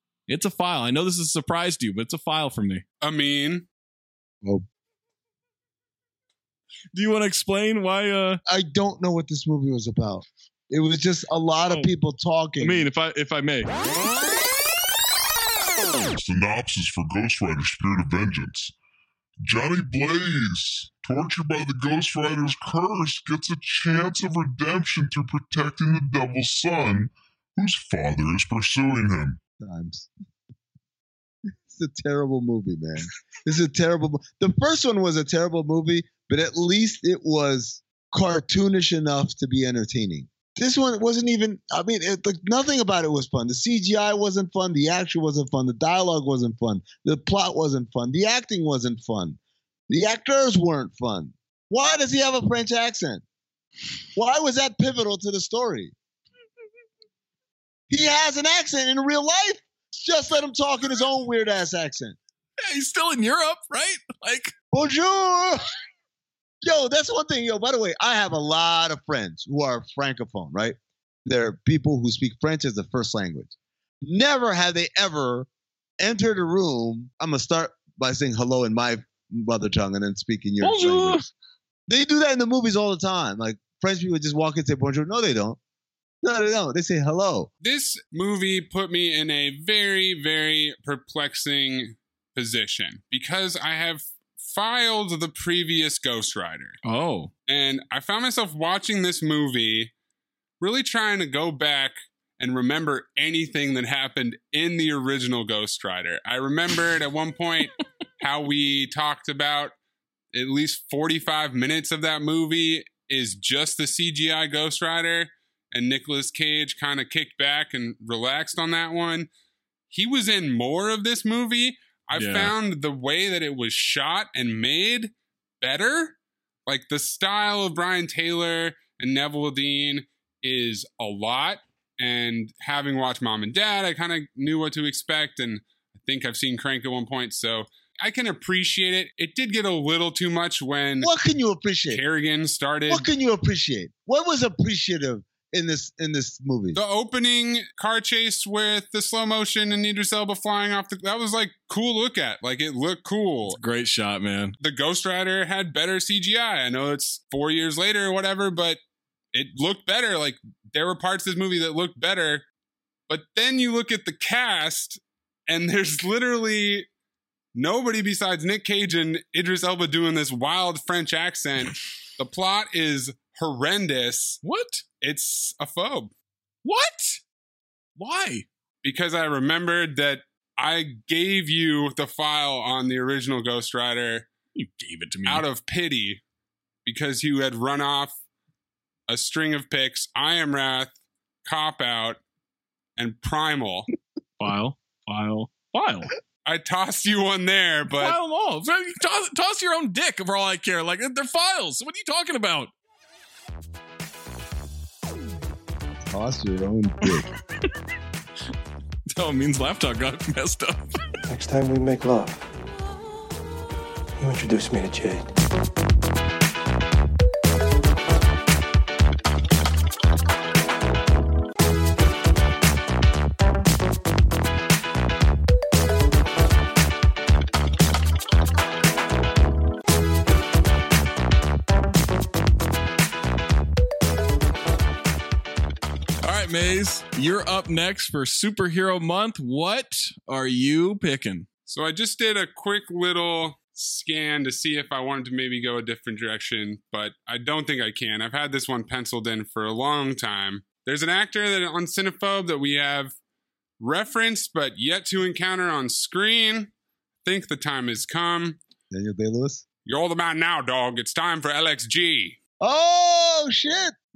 It's a file. I know this is a surprise to you, but it's a file for me. I mean, Do you want to explain why? Uh, I don't know what this movie was about. It was just a lot of people talking. I mean, if I if I may, Synopsis for Ghost Rider Spirit of Vengeance. Johnny Blaze, tortured by the Ghost Rider's curse, gets a chance of redemption through protecting the Devil's Son, whose father is pursuing him. times. It's a terrible movie, man. This is a terrible. mo- The first one was a terrible movie, but at least it was cartoonish enough to be entertaining. This one wasn't even. I mean, it, like nothing about it was fun. The CGI wasn't fun. The action wasn't fun. The dialogue wasn't fun. The plot wasn't fun. The acting wasn't fun. The actors weren't fun. Why does he have a French accent? Why was that pivotal to the story? He has an accent in real life. Just let him talk in his own weird ass accent. he's still in Europe, right? Like, bonjour. Yo, that's one thing. Yo, by the way, I have a lot of friends who are francophone, right? They're people who speak French as the first language. Never have they ever entered a room. I'm gonna start by saying hello in my mother tongue and then speak in your Bonjour. language. They do that in the movies all the time. Like French people just walk in and say bonjour. No, they don't. No, they don't. They say hello. this movie put me in a very, very perplexing position because I have filed the previous Ghost Rider. oh, And I found myself watching this movie, really trying to go back and remember anything that happened in the original Ghost Rider. I remembered at one point how we talked about at least 45 minutes of that movie is just the CGI Ghost Rider, and Nicolas Cage kind of kicked back and relaxed on that one. He was in more of this movie. I Yeah. found the way that it was shot and made better. Like the style of Brian Taylor and Neville Dean is a lot. And having watched Mom and Dad, I kind of knew what to expect. And I think I've seen Crank at one point. So I can appreciate it. It did get a little too much when What can you appreciate? Kerrigan started. What can you appreciate? What was appreciative in this in this movie? the opening car chase with the slow motion and Idris Elba flying off the that was like cool to look at. Like it looked cool. great shot, man. The Ghost Rider had better CGI. I know it's four years later or whatever, but it looked better. Like there were parts of this movie that looked better. But then you look at the cast, and there's literally nobody besides Nick Cage and Idris Elba doing this wild French accent. the plot is horrendous. What? It's a phobe What? Why? because I remembered that I gave you the file on the original Ghost Rider You gave it to me. out of pity because you had run off a string of picks I Am Wrath, Cop Out, and Primal. file, file, file. I tossed you one there, but file them all. Toss, toss your own dick for all I care. Like they're files. What are you talking about? Toss your own dick. That's how Oh, it means laptop got messed up. Next time we make love, you introduce me to Jade. All right, Maze, you're up next for Superhero Month. What are you picking? so I just did a quick little scan to see if I wanted to maybe go a different direction, but I don't think I can. I've had this one penciled in for a long time. There's an actor that on Cinephobe that we have referenced but yet to encounter on screen. think the time has come. Daniel Day Lewis. You're all the man now, dog. It's time for LXG. Oh shit!